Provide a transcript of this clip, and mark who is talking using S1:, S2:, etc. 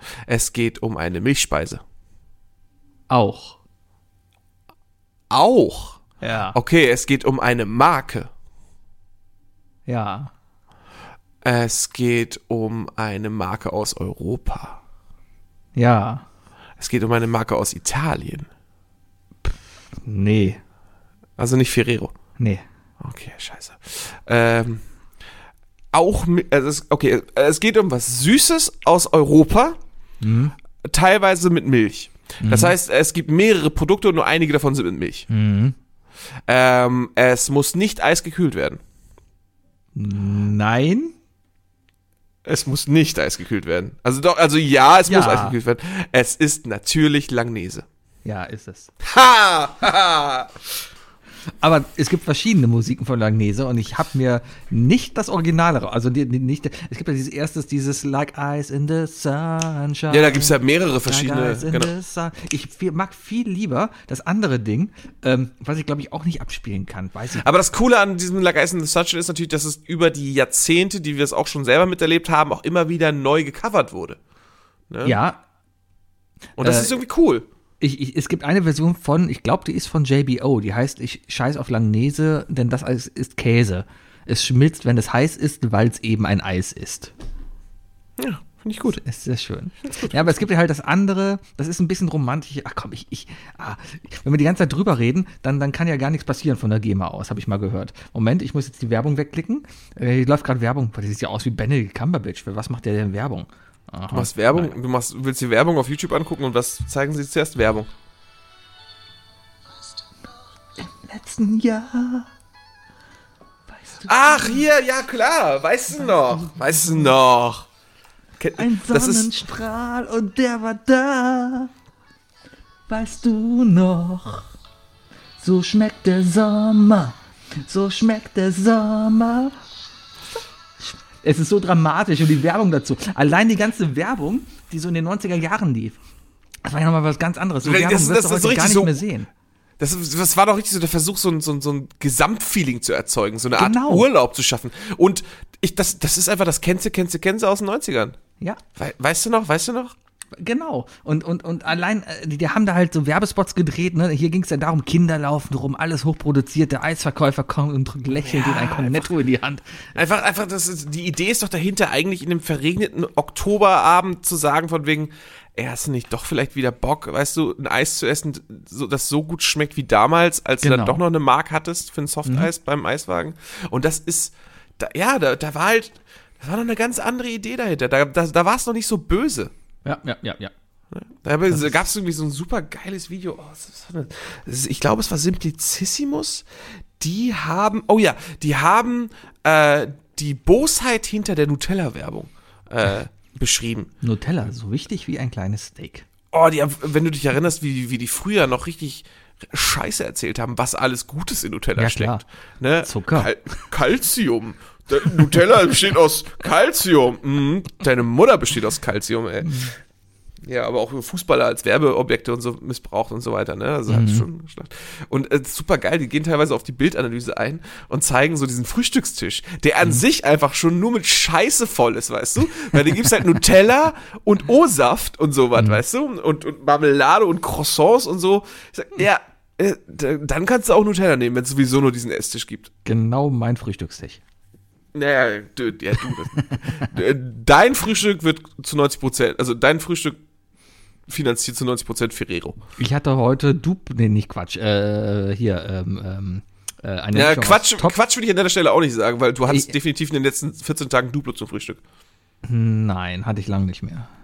S1: Es geht um eine Milchspeise.
S2: auch.
S1: Auch.
S2: Ja,
S1: Okay, es geht um eine Marke.
S2: ja,
S1: Es geht um eine Marke aus Europa.
S2: ja,
S1: Es geht um eine Marke aus Italien.
S2: nee,
S1: Also nicht Ferrero.
S2: nee,
S1: Okay, scheiße. Ähm, auch, mi- also es, okay, es geht um was Süßes aus Europa, Mhm. teilweise mit Milch. Das heißt, es gibt mehrere Produkte und nur einige davon sind mit Milch. Ähm, es muss nicht eisgekühlt werden.
S2: nein,
S1: Es muss nicht eisgekühlt werden. Also doch, also ja, es
S2: Ja.
S1: muss eisgekühlt werden. Es ist natürlich Langnese.
S2: ja, ist es.
S1: Ha! Haha!
S2: Aber es gibt verschiedene Musiken von Langnese und ich habe mir nicht das Originale, ra- also die, die, nicht, es gibt ja dieses erstes, dieses Like Ice in the Sunshine.
S1: Ja, da gibt's ja mehrere verschiedene.
S2: Guys in
S1: Genau.
S2: the sun. Ich viel, mag viel lieber das andere Ding, ähm, was ich glaube ich auch nicht abspielen kann. Weiß ich.
S1: Aber das Coole an diesem Like Ice in the Sunshine ist natürlich, dass es über die Jahrzehnte, die wir es auch schon selber miterlebt haben, auch immer wieder neu gecovert wurde.
S2: ja,
S1: Und das
S2: Äh,
S1: ist irgendwie cool.
S2: ich, ich, es gibt eine Version von, ich glaube, die ist von JBO. Die heißt Ich scheiß auf Langnese, denn das Eis ist Käse. Es schmilzt, wenn es heiß ist, weil es eben ein Eis ist.
S1: Ja, finde ich gut.
S2: Ist sehr schön. Ja, aber es gibt ja halt das andere, das ist ein bisschen romantisch. Ach komm, ich, ich, ah, wenn wir die ganze Zeit drüber reden, dann, dann kann ja gar nichts passieren von der GEMA aus, habe ich mal gehört. Moment, ich muss jetzt die Werbung wegklicken. Äh, hier läuft gerade Werbung, weil die sieht ja aus wie Benedict Cumberbatch. Für was macht der denn Werbung? Aha.
S1: Du machst Werbung, du machst, willst dir Werbung auf YouTube angucken und was zeigen sie zuerst? Werbung.
S2: Letzten Jahr.
S1: Ach, hier, ja klar, weißt du noch, weißt du noch. Ke- Das ist,
S2: und der war da. Weißt du noch? So schmeckt der Sommer. So schmeckt der Sommer. Es ist so dramatisch und die Werbung dazu. Allein die ganze Werbung, die so in den 90er Jahren lief. Das war ja nochmal was ganz anderes. So
S1: Das-
S2: Werbung
S1: das-
S2: wirst
S1: das
S2: du
S1: ist
S2: heute
S1: richtig
S2: gar nicht
S1: so-
S2: mehr sehen.
S1: das, ist, das war doch richtig so der Versuch, so ein, so ein, so ein Gesamtfeeling zu erzeugen, so eine Art
S2: Genau.
S1: Urlaub zu schaffen. Und ich, das, das ist einfach das Kenze, Kenze, Kenze aus den 90ern.
S2: Ja,
S1: Wei- Weißt du noch, weißt du noch?
S2: Genau. Und, und, und allein, äh, die, die haben da halt so Werbespots gedreht, ne? Hier ging es ja darum, Kinder laufen drum, alles hochproduziert, der Eisverkäufer kommt und drückt lächelnd ja, ein Cornetto in die Hand.
S1: Einfach, einfach, das ist, die Idee ist doch dahinter, eigentlich in dem verregneten Oktoberabend zu sagen, von wegen, ey, hast du nicht doch vielleicht wieder Bock, weißt du, ein Eis zu essen, so, das so gut schmeckt wie damals, als du dann
S2: Genau.
S1: doch noch eine Mark hattest für ein Softeis beim Eiswagen. Und das ist, da, ja, da, da war halt, das war noch eine ganz andere Idee dahinter. Da, da, da war es noch nicht so böse.
S2: Ja, ja, ja, ja.
S1: Da gab es irgendwie so ein super geiles Video. Oh, was ist das denn? Das ist- ich glaube, es war Simplicissimus. Die haben, oh ja, die haben äh, die Bosheit hinter der Nutella-Werbung äh, beschrieben.
S2: Nutella, so wichtig wie ein kleines Steak.
S1: Oh, die haben, wenn du dich erinnerst, wie, wie die früher noch richtig Scheiße erzählt haben, was alles Gutes in Nutella
S2: Ja, klar.
S1: steckt. Ne?
S2: Zucker.
S1: Kal Calcium. Der Nutella besteht aus Calcium. Mhm. Deine Mutter besteht aus Calcium, ey. Ja, aber auch Fußballer als Werbeobjekte und so missbraucht und so weiter, ne? Also halt schon schlecht. Und äh, super geil, die gehen teilweise auf die Bildanalyse ein und zeigen so diesen Frühstückstisch, der an sich einfach schon nur mit Scheiße voll ist, weißt du? Weil da gibt's halt Nutella und O-Saft und sowas, weißt du? Und, und Marmelade und Croissants und so. Ich sag, ja, äh, d- dann kannst du auch Nutella nehmen, wenn es sowieso nur diesen Esstisch gibt.
S2: Genau mein Frühstückstisch.
S1: Naja, du, Äh, ja, du. das- Dein Frühstück wird zu 90 Prozent, also dein Frühstück finanziert zu 90% Ferrero.
S2: Ich hatte heute Dupe, nee, nicht Quatsch, äh, hier, ähm, ähm, äh, eine
S1: Ja,
S2: Mischung aus
S1: Quatsch,
S2: Top
S1: Quatsch würde ich an der Stelle auch nicht sagen, weil du hattest
S2: Ich-
S1: definitiv in den letzten 14 Tagen Duplo zum Frühstück.
S2: Nein, hatte ich lange nicht mehr.